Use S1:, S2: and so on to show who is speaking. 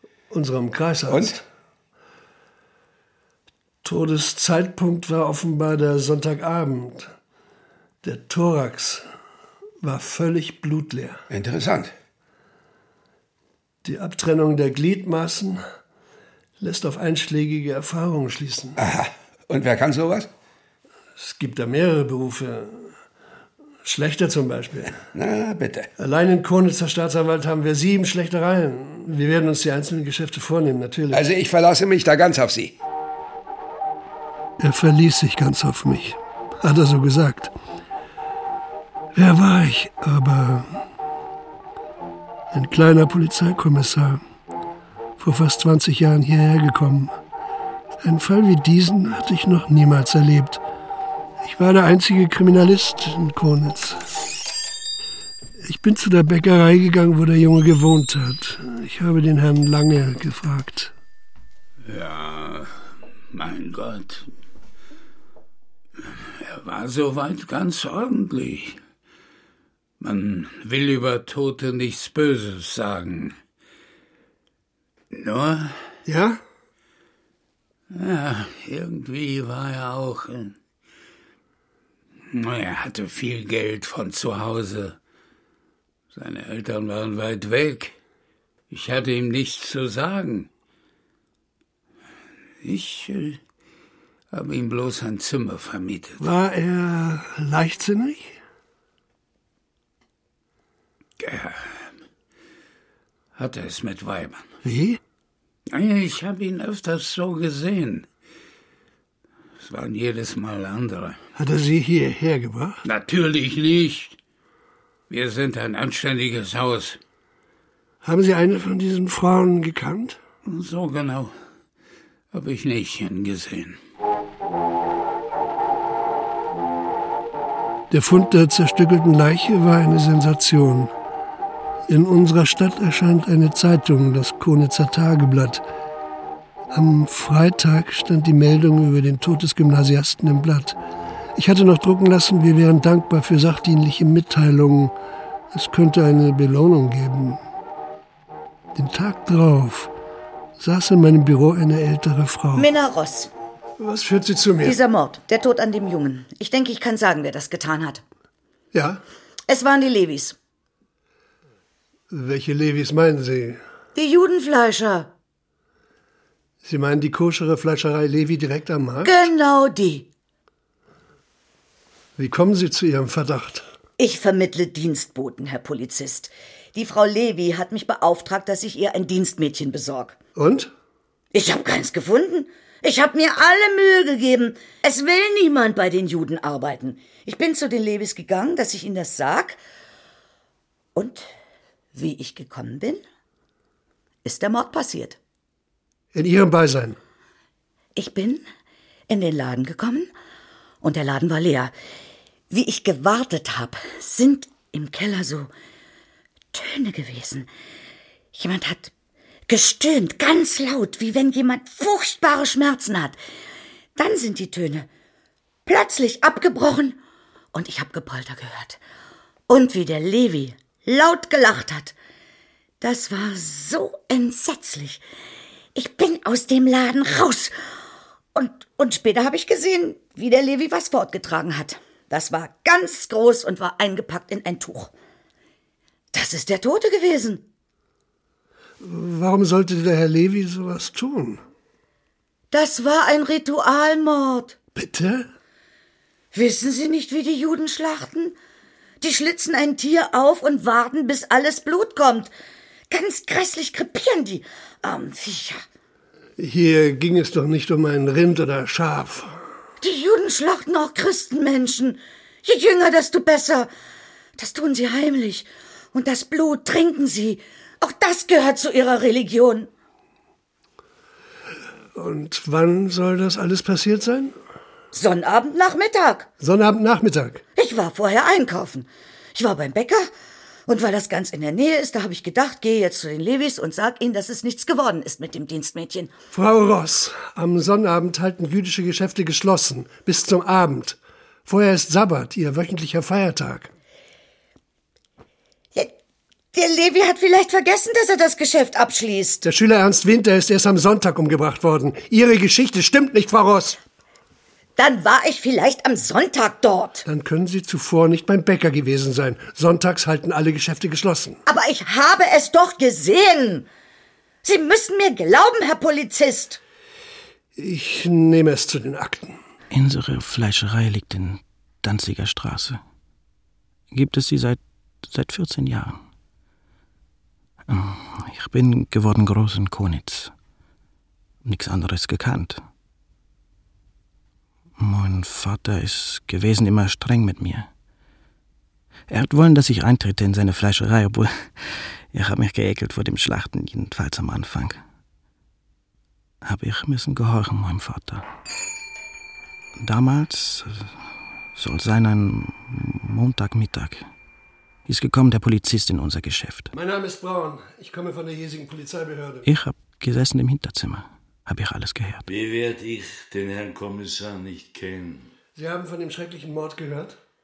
S1: Unserem Kreisarzt.
S2: Und?
S1: Todeszeitpunkt war offenbar der Sonntagabend. Der Thorax war völlig blutleer.
S2: Interessant.
S1: Die Abtrennung der Gliedmaßen lässt auf einschlägige Erfahrungen schließen.
S2: Aha. Und wer kann sowas?
S1: Es gibt da mehrere Berufe. Schlechter zum Beispiel.
S2: Na, bitte.
S1: Allein in Konitzer Staatsanwalt haben wir sieben Schlechtereien. Wir werden uns die einzelnen Geschäfte vornehmen, natürlich.
S2: Also ich verlasse mich da ganz auf Sie.
S1: Er verließ sich ganz auf mich, hat er so gesagt. Wer war ich? Aber ein kleiner Polizeikommissar, vor fast 20 Jahren hierher gekommen. Einen Fall wie diesen hatte ich noch niemals erlebt. Ich war der einzige Kriminalist in Konitz. Ich bin zu der Bäckerei gegangen, wo der Junge gewohnt hat. Ich habe den Herrn Lange gefragt.
S3: Ja, mein Gott. Er war soweit ganz ordentlich. Man will über Tote nichts Böses sagen. Nur
S1: Ja?
S3: ja, irgendwie war er auch äh, Er hatte viel Geld von zu Hause. Seine Eltern waren weit weg. Ich hatte ihm nichts zu sagen. Ich äh, habe ihm bloß ein Zimmer vermietet.
S1: War er leichtsinnig?
S3: Er hatte es mit Weibern.
S1: Wie?
S3: Ich habe ihn öfters so gesehen. Es waren jedes Mal andere.
S1: Hat er sie hierher gebracht?
S3: Natürlich nicht. Wir sind ein anständiges Haus.
S1: Haben Sie eine von diesen Frauen gekannt?
S3: So genau habe ich nicht hingesehen.
S1: Der Fund der zerstückelten Leiche war eine Sensation. In unserer Stadt erscheint eine Zeitung, das Konitzer Tageblatt. Am Freitag stand die Meldung über den Tod des Gymnasiasten im Blatt. Ich hatte noch drucken lassen, wir wären dankbar für sachdienliche Mitteilungen. Es könnte eine Belohnung geben. Den Tag drauf saß in meinem Büro eine ältere Frau.
S4: Minna Ross,
S1: Oh. Was führt sie zu mir?
S4: dieser Mord, der Tod an dem Jungen. Ich denke, ich kann sagen, wer das getan hat.
S1: Ja?
S4: Es waren die Levis.
S1: Welche Levis meinen Sie?
S4: Die Judenfleischer.
S1: Sie meinen die koschere Fleischerei Levi direkt am Markt?
S4: Genau die.
S1: Wie kommen Sie zu Ihrem Verdacht?
S4: Ich vermittle Dienstboten, Herr Polizist. Die Frau Levi hat mich beauftragt, dass ich ihr ein Dienstmädchen besorge.
S1: Und?
S4: Ich habe keins gefunden. Ich habe mir alle Mühe gegeben. Es will niemand bei den Juden arbeiten. Ich bin zu den Levis gegangen, dass ich ihnen das sag. Und wie ich gekommen bin, ist der Mord passiert.
S1: In Ihrem Beisein.
S4: Ich bin in den Laden gekommen und der Laden war leer. Wie ich gewartet habe, sind im Keller so Töne gewesen. Jemand hat gestöhnt, ganz laut, wie wenn jemand furchtbare Schmerzen hat. Dann sind die Töne plötzlich abgebrochen und ich habe Gepolter gehört. Und wie der Levi laut gelacht hat. Das war so entsetzlich. Ich bin aus dem Laden raus. Und, und später habe ich gesehen, wie der Levi was fortgetragen hat. Das war ganz groß und war eingepackt in ein Tuch. Das ist der Tote gewesen.
S1: Warum sollte der Herr Levi sowas tun?
S4: Das war ein Ritualmord.
S1: Bitte?
S4: Wissen Sie nicht, wie die Juden schlachten? Die schlitzen ein Tier auf und warten, bis alles Blut kommt. Ganz grässlich krepieren die armen Viecher.
S1: Hier ging es doch nicht um ein Rind oder Schaf.
S4: Die Juden schlachten auch Christenmenschen. Je jünger, desto besser. Das tun sie heimlich. Und das Blut trinken sie. Auch das gehört zu ihrer Religion.
S1: Und wann soll das alles passiert sein?
S4: Sonnabend Nachmittag.
S1: Sonnabendnachmittag.
S4: Ich war vorher einkaufen. Ich war beim Bäcker. Und weil das ganz in der Nähe ist, da habe ich gedacht, gehe jetzt zu den Levis und sag ihnen, dass es nichts geworden ist mit dem Dienstmädchen.
S1: Frau Ross, am Sonnabend halten jüdische Geschäfte geschlossen. Bis zum Abend. Vorher ist Sabbat, ihr wöchentlicher Feiertag.
S4: Der, der Levi hat vielleicht vergessen, dass er das Geschäft abschließt.
S1: Der Schüler Ernst Winter ist erst am Sonntag umgebracht worden. Ihre Geschichte stimmt nicht, Frau Ross.
S4: Dann war ich vielleicht am Sonntag dort.
S1: Dann können Sie zuvor nicht beim Bäcker gewesen sein. Sonntags halten alle Geschäfte geschlossen.
S4: Aber ich habe es doch gesehen. Sie müssen mir glauben, Herr Polizist.
S1: Ich nehme es zu den Akten.
S5: Unsere Fleischerei liegt in Danziger Straße. Gibt es sie seit, seit 14 Jahren. Ähm, Ich bin geworden groß in Konitz. Nichts anderes gekannt. Mein Vater ist gewesen immer streng mit mir. Er hat wollen, dass ich eintrete in seine Fleischerei, obwohl ich habe mich geekelt vor dem Schlachten, jedenfalls am Anfang. Hab ich müssen gehorchen, meinem Vater. Damals äh, soll sein ein Montagmittag. Ist gekommen der Polizist in unser Geschäft.
S1: Mein Name ist Braun. Ich komme von der hiesigen Polizeibehörde.
S5: Ich hab gesessen im Hinterzimmer. Hab ich alles gehört.
S6: Wie werd ich den Herrn Kommissar nicht kennen?
S1: Sie haben von dem schrecklichen Mord gehört?